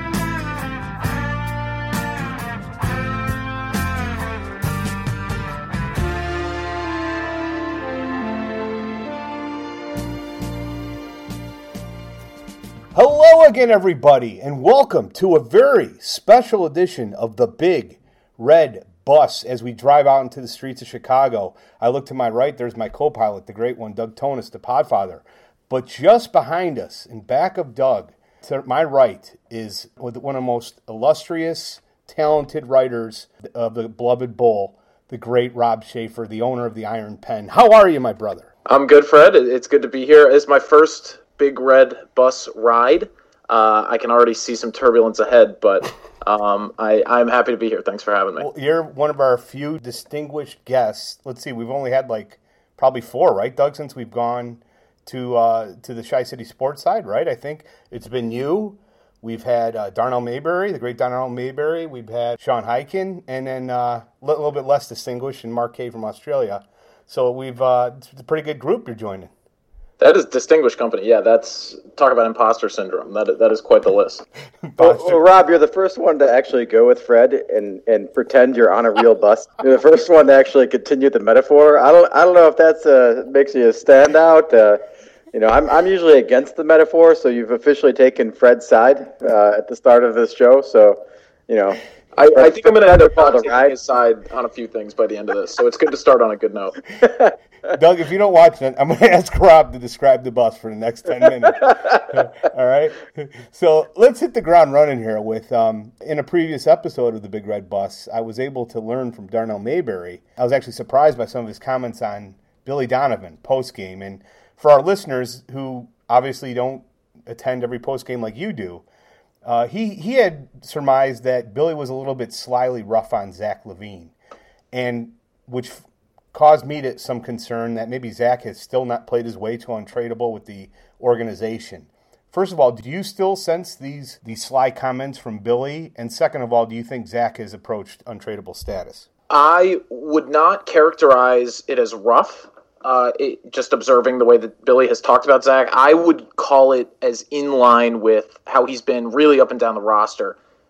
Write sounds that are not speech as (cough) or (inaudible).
Hello again, everybody, and welcome to a very special edition of the Big Red Bus as we drive out into the streets of Chicago. I look to my right, there's my co pilot, the great one, Doug Thonus, the podfather. But just behind us, in back of Doug, to my right, is one of the most illustrious, talented writers of the Beloved Bull, the great Rob Schaefer, the owner of the Iron Pen. How are you, my brother? I'm good, Fred. It's good to be here. It's my first big red bus ride. Uh, I can already see some turbulence ahead, but (laughs) um, I, I'm happy to be here. Thanks for having me. Well, you're one of our few distinguished guests. Let's see, we've only had like probably four, right, Doug, since we've gone to uh, to the Shy City Sports side, right? I think it's been you. We've had uh, Darnell Mayberry, the great Darnell Mayberry. We've had Sean Highkin, and then uh, a little bit less distinguished, and Mark Kay from Australia. So we've uh, it's a pretty good group you're joining. That is distinguished company. Yeah, that's talk about imposter syndrome. That that is quite the list. (laughs) well, well, Rob, you're the first one to actually go with Fred and, and pretend you're on a real (laughs) bus. You're the first one to actually continue the metaphor. I don't I don't know if that's uh, makes you a standout. Uh, you know, I'm I'm usually against the metaphor, so you've officially taken Fred's side uh, at the start of this show. So, you know, I, I, think I'm going to end up on his side on a few things by the end of this, so it's good to start on a good note. (laughs) Doug, if you don't watch it, I'm going (laughs) to ask Rob to describe the bus for the next 10 minutes. (laughs) All right? So let's hit the ground running here with, um, in a previous episode of the Big Red Bus, I was able to learn from Darnell Mayberry. I was actually surprised by some of his comments on Billy Donovan post-game. And for our listeners who obviously don't attend every post-game like you do, uh, he, he had surmised that Billy was a little bit slyly rough on Zach LaVine, and which caused me to some concern that maybe Zach has still not played his way to untradeable with the organization. First of all, do you still sense these these sly comments from Billy? And second of all, do you think Zach has approached untradeable status? I would not characterize it as rough. Uh, it, just observing the way that Billy has talked about Zach, I would call it as in line with how he's been really up and down the roster,